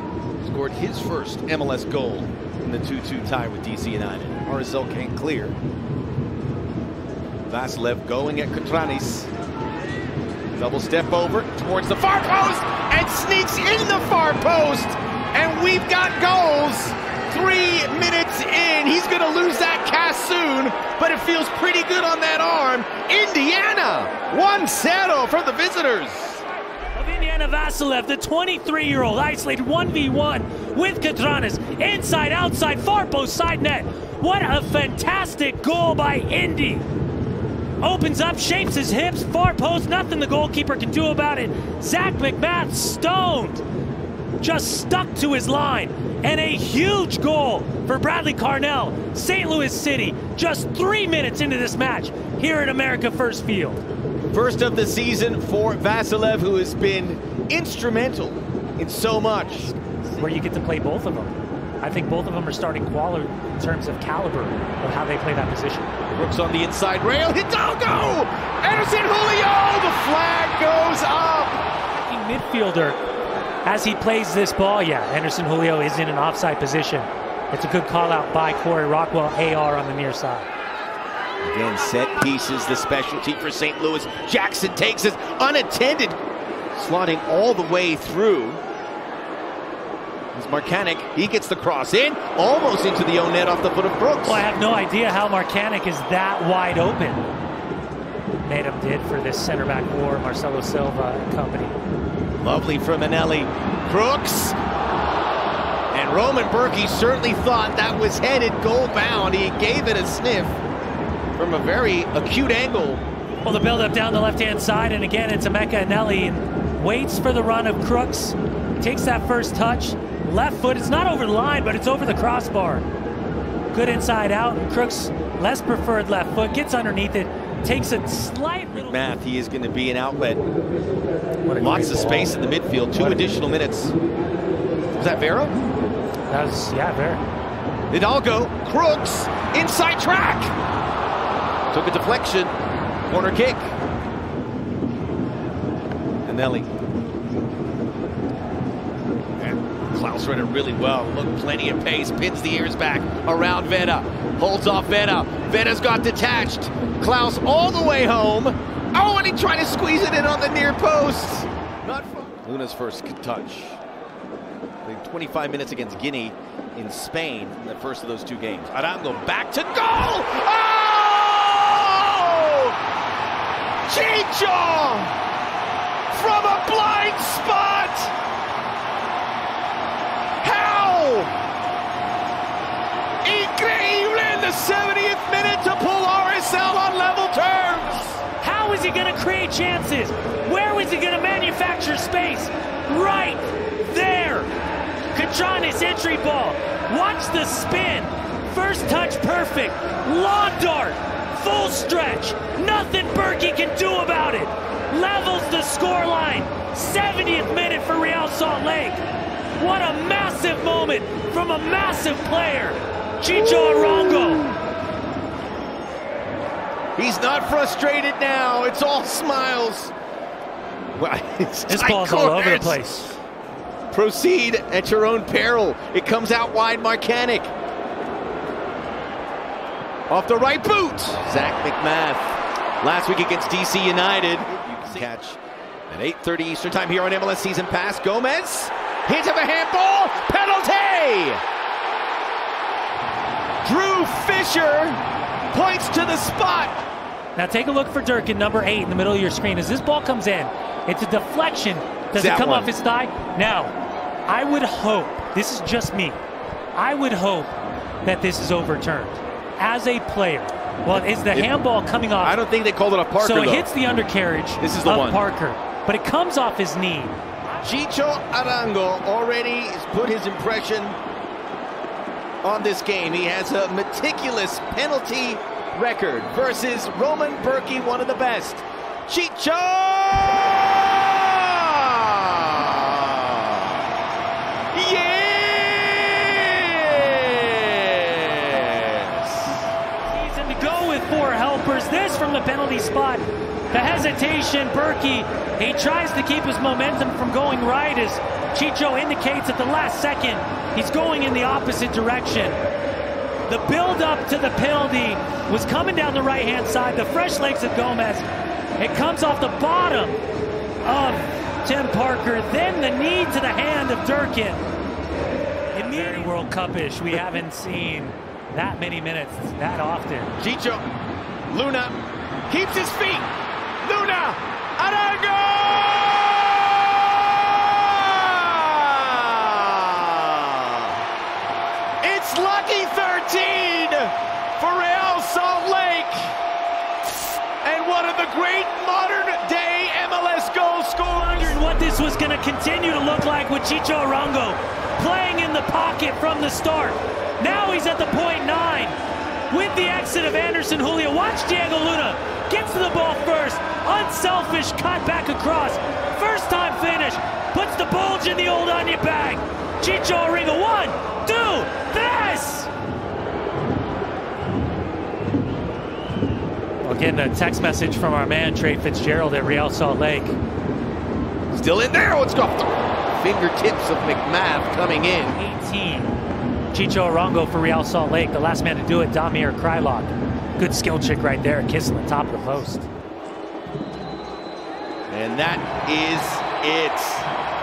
scored his first MLS goal in the 2 2 tie with DC United. RSL can't clear. Vassilev going at Katranis. Double step over towards the far post and sneaks in the far post. And we've got goals. Three minutes in. He's going to lose that cast soon, but it feels pretty good on that arm. Indiana, 1-0 for the visitors. Of Indiana Vassilev, the 23-year-old, isolated 1v1 with Katranis. Inside, outside, far post, side net. What a fantastic goal by Indy opens up, shapes his hips, far post, nothing the goalkeeper can do about it. Zach MacMath stoned, just stuck to his line. And a huge goal for Bradley Carnell, St. Louis City, just three minutes into this match here at America First Field. First of the season for Vassilev, who has been instrumental in so much. Where you get to play both of them. I think both of them are starting quality in terms of caliber of how they play that position. Brooks on the inside rail. Hidalgo! Anderson Julio! The flag goes up! Midfielder, as he plays this ball, yeah, Anderson Julio is in an offside position. It's a good call out by Corey Rockwell, AR on the near side. Again, set pieces, the specialty for St. Louis. Jackson takes it unattended, slotting all the way through. As Markanich, he gets the cross in, almost into the own net off the foot of Brooks. Well, I have no idea how Markanich is that wide open. Madam did for this center back war, Marcelo Silva and company. Lovely from Eneli. Crooks. And Roman Bürki certainly thought that was headed goal bound. He gave it a sniff from a very acute angle. Well, the build up down the left hand side, and again, it's Emeka Eneli. And waits for the run of Crooks. Takes that first touch, Left foot, it's not over the line, but it's over the crossbar. Good inside out. Crooks, less preferred left foot, gets underneath it, takes a slight little. Math, he is going to be an outlet. Lots of space in the midfield, two additional minutes. Was that Vera? That was, yeah, Vera. Hidalgo, Crooks, inside track. Took a deflection, corner kick. Eneli Klauss read it really well. Look, plenty of pace. Pins the ears back around Veta. Holds off Veta. Veta's got detached. Klauss all the way home. Oh, and he tried to squeeze it in on the near post. Not fun. Luna's first touch. 25 minutes against Guinea in Spain in the first of those two games. Arango back to goal! Oh! Chicho! From a blind spot! Increíble in the 70th minute to pull RSL on level terms. How is he going to create chances? Where was he going to manufacture space? Right there. Katranis entry ball. Watch the spin. First touch perfect. Lawn dart. Full stretch. Nothing Bürki can do about it. Levels the scoreline. 70th minute for Real Salt Lake. What a massive moment from a massive player, Chicho Arango. He's not frustrated now. It's all smiles. Well, this ball's all over the place. Proceed at your own peril. It comes out wide, Markanich. Off the right boot, Zach MacMath. Last week against DC United. Catch at 8.30 Eastern Time here on MLS Season Pass. Gomez into the handball, penalty! Drew Fischer points to the spot. Now take a look for Durkin, number eight in the middle of your screen. As this ball comes in, it's a deflection. Does that it come one. off his thigh? Now, I would hope, this is just me, I would hope that this is overturned. As a player, well, is the it, handball coming off? I don't think they called it a Parker. So it though. hits the undercarriage this is the of one. Parker, but it comes off his knee. Chicho Arango already has put his impression on this game. He has a meticulous penalty record versus Roman Bürki, one of the best. Chicho! yes. Season to go with four helpers. This from the penalty spot. The hesitation, Berkey, he tries to keep his momentum from going right as Chicho indicates at the last second he's going in the opposite direction. The build up to the penalty was coming down the right hand side, the fresh legs of Gomez. It comes off the bottom of Tim Parker, then the knee to the hand of Durkin. Immediately World Cup-ish, we haven't seen that many minutes that often. Chicho, Luna keeps his feet. Luna, Arango! It's lucky 13 for Real Salt Lake. And one of the great modern day MLS goal scorers. What this was going to continue to look like with Chicho Arango playing in the pocket from the start. Now he's at the point nine. With the exit of Anderson Julio, watch Diego Luna. Gets to the ball first. Unselfish cut back across. First time finish. Puts the bulge in the old onion bag. Chicho Arango, one, two, tres! Well, getting a text message from our man Trey Fitzgerald at Real Salt Lake. Still in there. Oh, it's off the fingertips of MacMath coming in. 18. Chicho Arango for Real Salt Lake, the last man to do it, Damir Kreilach. Good skill chick right there, kissing the top of the post. And that is it.